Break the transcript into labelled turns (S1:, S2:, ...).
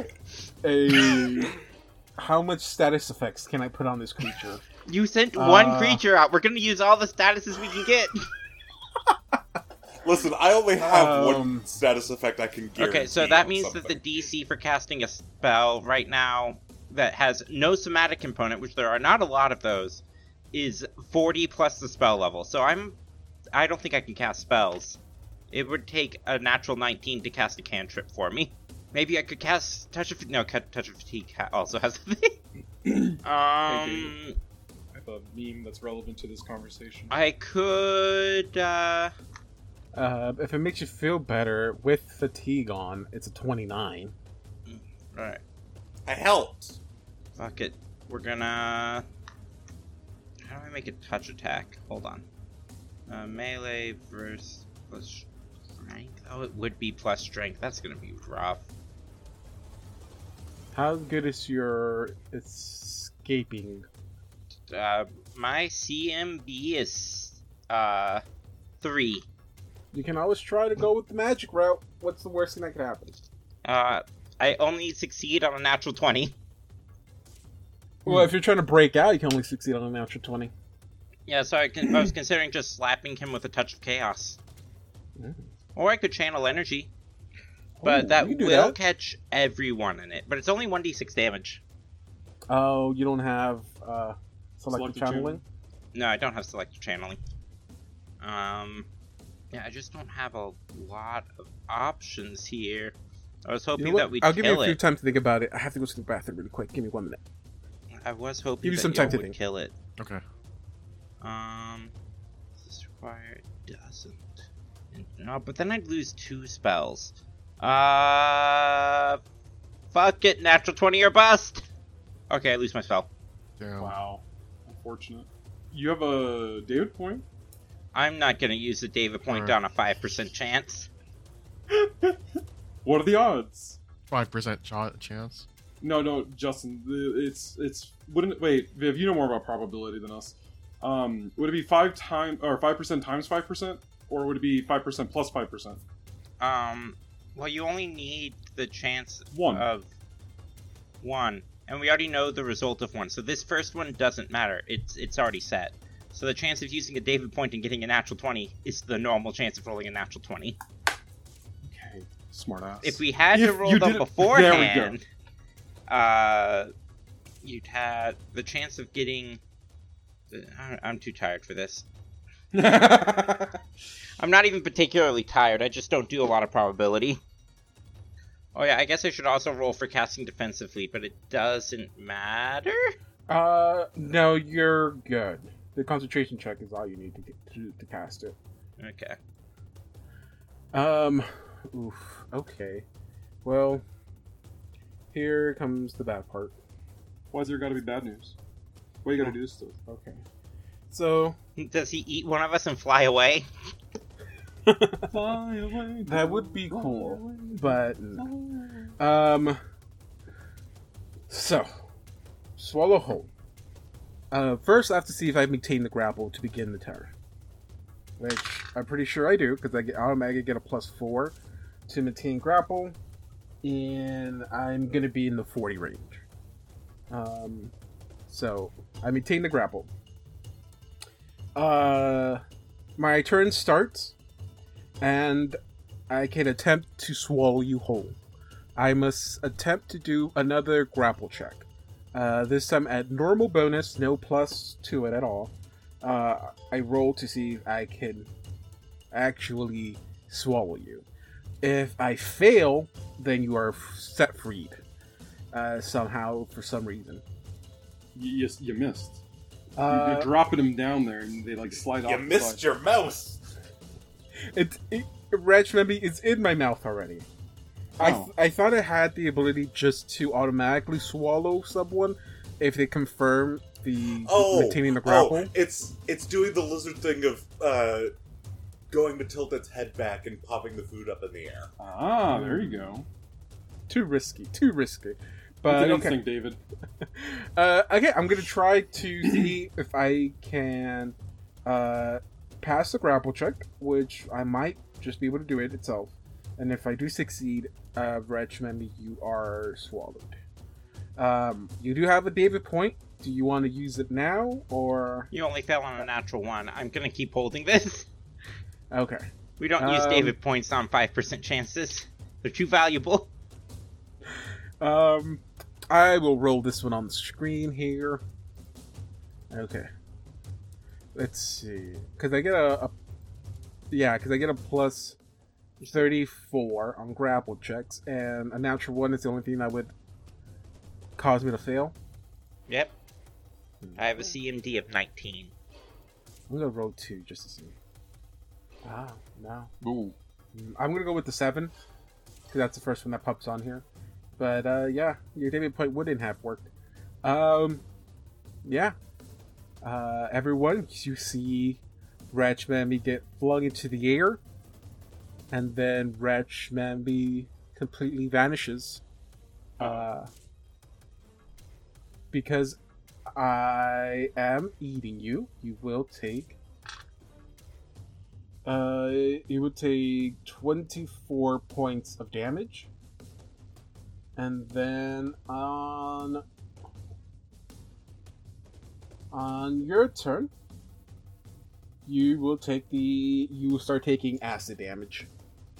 S1: a, a how much status effects can I put on this creature?
S2: You sent one
S1: Uh.
S2: creature out. We're gonna use all the statuses we can get.
S3: Listen, I only have
S1: Um,
S3: one status effect I can guarantee.
S2: Okay, so that
S3: on
S2: means
S3: something.
S2: that the DC for casting a spell right now that has no somatic component, which there are not a lot of those, is 40 plus the spell level. So I'm I don't think I can cast spells. It would take a natural 19 to cast a cantrip for me. Maybe I could cast touch of no, Ca- touch of fatigue ha- also has the thing. um,
S4: you. I have a meme that's relevant to this conversation.
S2: I could uh
S1: Uh, if it makes you feel better with fatigue on, it's a twenty nine.
S2: all right.
S3: I helped.
S2: Fuck it. We're gonna. How do I make a touch attack? Hold on. Uh, melee versus plus strength. Oh, it would be plus strength. That's gonna be rough.
S1: How good is your escaping?
S2: Uh, my CMB is uh three.
S1: You can always try to go with the magic route. What's the worst thing that could happen?
S2: Uh, I only succeed on a natural twenty.
S1: Well, if you're trying to break out, you can only succeed on a natural twenty.
S2: Yeah, so I, can, I was considering just slapping him with a touch of chaos,
S1: Mm.
S2: or I could channel energy, but
S1: Ooh,
S2: that
S1: Oh, you
S2: will
S1: can do that.
S2: catch everyone in it. But it's only one d six damage.
S1: Oh, you don't have uh, selective
S4: Selective
S1: channeling.
S2: No, I don't have selective channeling. Um, yeah, I just don't have a lot of options here. I was hoping
S1: You know
S2: that
S1: what?
S2: we
S1: I'll
S2: kill
S1: give you a few
S2: it.
S1: time to think about it. I have to go to the bathroom really quick. Give me one minute.
S2: I was hoping
S1: Give you
S2: that
S1: some time
S2: y'all
S1: to
S2: would
S1: think.
S2: kill it.
S5: Okay.
S2: Um, does this require? It doesn't. No, but then I'd lose two spells. Uh, fuck it, natural twenty or bust. Okay, I lose my spell.
S5: Damn.
S4: Wow, unfortunate. You have a David point.
S2: I'm not gonna use the David point
S5: Alright.
S2: on a five percent chance.
S4: What are the odds?
S5: Five percent ch- chance.
S4: No, no, Justin. the- It's it's wouldn't wait, Viv. You know more about probability than us. Um, would it be five times or five percent times five percent, or would it be five percent plus five percent?
S2: Um, well, you only need the chance
S4: One.
S2: of one, and we already know the result of one. So this first one doesn't matter. It's it's already set. So the chance of using a David point and getting a natural twenty is the normal chance of rolling a natural twenty.
S4: okay, smart ass.
S2: If we had to
S4: If
S2: roll
S4: you
S2: them
S4: did it- there we
S2: beforehand, uh, you'd have the chance of getting. uh, I- I'm too tired for this. I'm not even particularly tired. I just don't do a lot of probability. Oh yeah, I guess I should also roll for casting defensively, but it doesn't matter.
S1: Uh, no, you're good. The concentration check is all you need to get to, to cast it.
S2: Okay.
S1: Um, oof. Okay. Well, here comes the bad part.
S4: Why's there got to be bad news? Why you got to do this stuff?
S1: Okay. So
S2: Does he eat one of us and fly away?
S4: Fly away,
S1: That would be
S4: fly
S1: cool,
S4: away,
S1: but
S4: fly away.
S1: Um. So, swallow whole. Uh, first, I have to see if I maintain the grapple to begin the terror, which I'm pretty sure I do because I get automatically get a plus four to maintain grapple, and I'm gonna be in the forty range. Um, so I maintain the grapple. Uh, my turn starts, and I can attempt to swallow you whole. I must attempt to do another grapple check. Uh, this time at normal bonus, no plus to it at all. Uh, I roll to see if I can actually swallow you. If I fail, then you are f- set freed uh, somehow for some reason.
S4: You, you, you missed.
S1: Uh,
S4: You're dropping them down there, and they like slide off.
S3: You missed your mouse.
S1: It, it Reg Memby is in my mouth already. I, th-
S4: Oh.
S1: I thought it had the ability just to automatically swallow someone if they confirm the
S3: Oh,
S1: maintaining the
S3: Oh,
S1: grapple.
S3: it's it's doing the lizard thing of uh, going Matilda's head back and popping the food up in the air.
S4: Ah, there you go.
S1: Too risky, too risky.
S4: But
S1: But
S4: don't
S1: okay,
S4: think, David.
S1: uh, okay, I'm gonna try to see if I can uh, pass the grapple check, which I might just be able to do it itself. And if I do succeed, uh, Reg Memby, you are swallowed. Um, you do have a David point. Do you want to use it now or
S2: You only fell on a natural one. I'm gonna keep holding this.
S1: okay?
S2: We don't use
S1: Um,
S2: David points on 5% chances. They're too valuable.
S1: Um, I will roll this one on the screen here. Okay. Let's see, because I get a, a yeah, because I get a plus thirty-four on grapple checks, and a natural one is the only thing that would cause me to fail.
S2: Yep. I have a CMD of 19.
S1: I'm gonna roll two just to see. Ah, no.
S4: Ooh.
S1: Mm, I'm gonna go with the seven, because that's the first one that pops on here. But uh, yeah, your David point wouldn't have worked. Um, yeah. Uh, everyone, you see Ratch Mamby get flung into the air, and then Ratch Mamby completely vanishes. Uh, because I am eating you, you will take uh, it would take 24 points of damage. And then on on your turn, you will take the you will start taking acid damage.